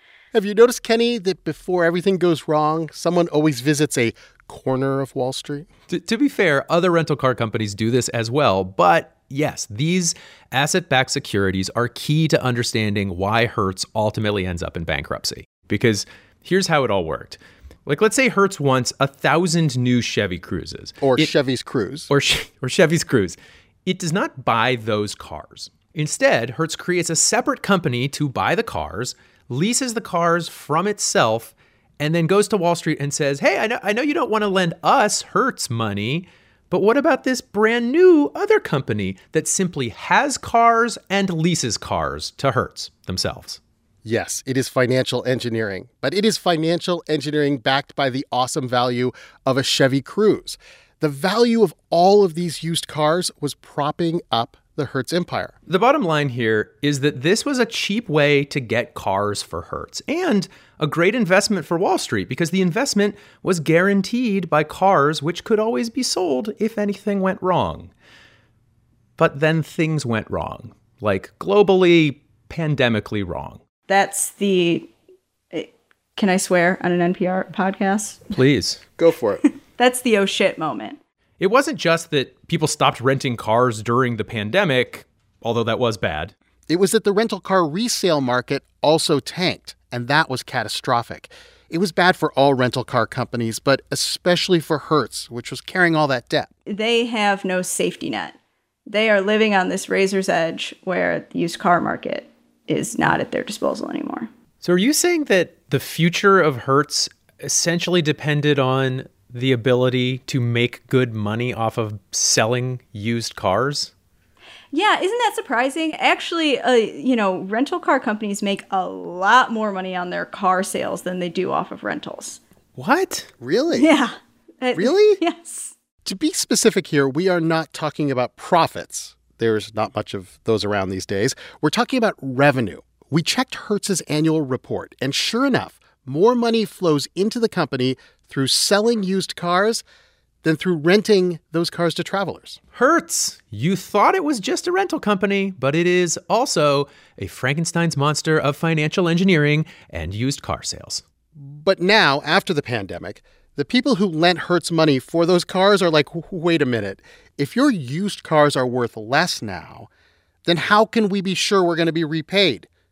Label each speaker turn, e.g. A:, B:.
A: Have you noticed, Kenny, that before everything goes wrong, someone always visits a corner of Wall Street?
B: To, to be fair, other rental car companies do this as well. But yes, these asset backed securities are key to understanding why Hertz ultimately ends up in bankruptcy. Because here's how it all worked. Like, let's say Hertz wants a thousand new Chevy Cruises,
A: Or it, Chevy's Cruze.
B: Or, or Chevy's Cruze. It does not buy those cars. Instead, Hertz creates a separate company to buy the cars, leases the cars from itself, and then goes to Wall Street and says, Hey, I know, I know you don't want to lend us Hertz money, but what about this brand new other company that simply has cars and leases cars to Hertz themselves?
A: Yes, it is financial engineering, but it is financial engineering backed by the awesome value of a Chevy Cruze. The value of all of these used cars was propping up the Hertz empire.
B: The bottom line here is that this was a cheap way to get cars for Hertz and a great investment for Wall Street because the investment was guaranteed by cars which could always be sold if anything went wrong. But then things went wrong, like globally, pandemically wrong.
C: That's the. Can I swear on an NPR podcast?
B: Please.
A: Go for it.
C: That's the oh shit moment.
B: It wasn't just that people stopped renting cars during the pandemic, although that was bad.
A: It was that the rental car resale market also tanked, and that was catastrophic. It was bad for all rental car companies, but especially for Hertz, which was carrying all that debt.
C: They have no safety net. They are living on this razor's edge where the used car market is not at their disposal anymore.
B: So, are you saying that the future of Hertz essentially depended on the ability to make good money off of selling used cars?
C: Yeah, isn't that surprising? Actually, uh, you know, rental car companies make a lot more money on their car sales than they do off of rentals.
B: What?
A: Really?
C: Yeah. Uh,
A: Really?
C: Yes.
A: To be specific here, we are not talking about profits. There's not much of those around these days. We're talking about revenue. We checked Hertz's annual report, and sure enough, more money flows into the company through selling used cars than through renting those cars to travelers.
B: Hertz! You thought it was just a rental company, but it is also a Frankenstein's monster of financial engineering and used car sales.
A: But now, after the pandemic, the people who lent Hertz money for those cars are like, wait a minute. If your used cars are worth less now, then how can we be sure we're going to be repaid?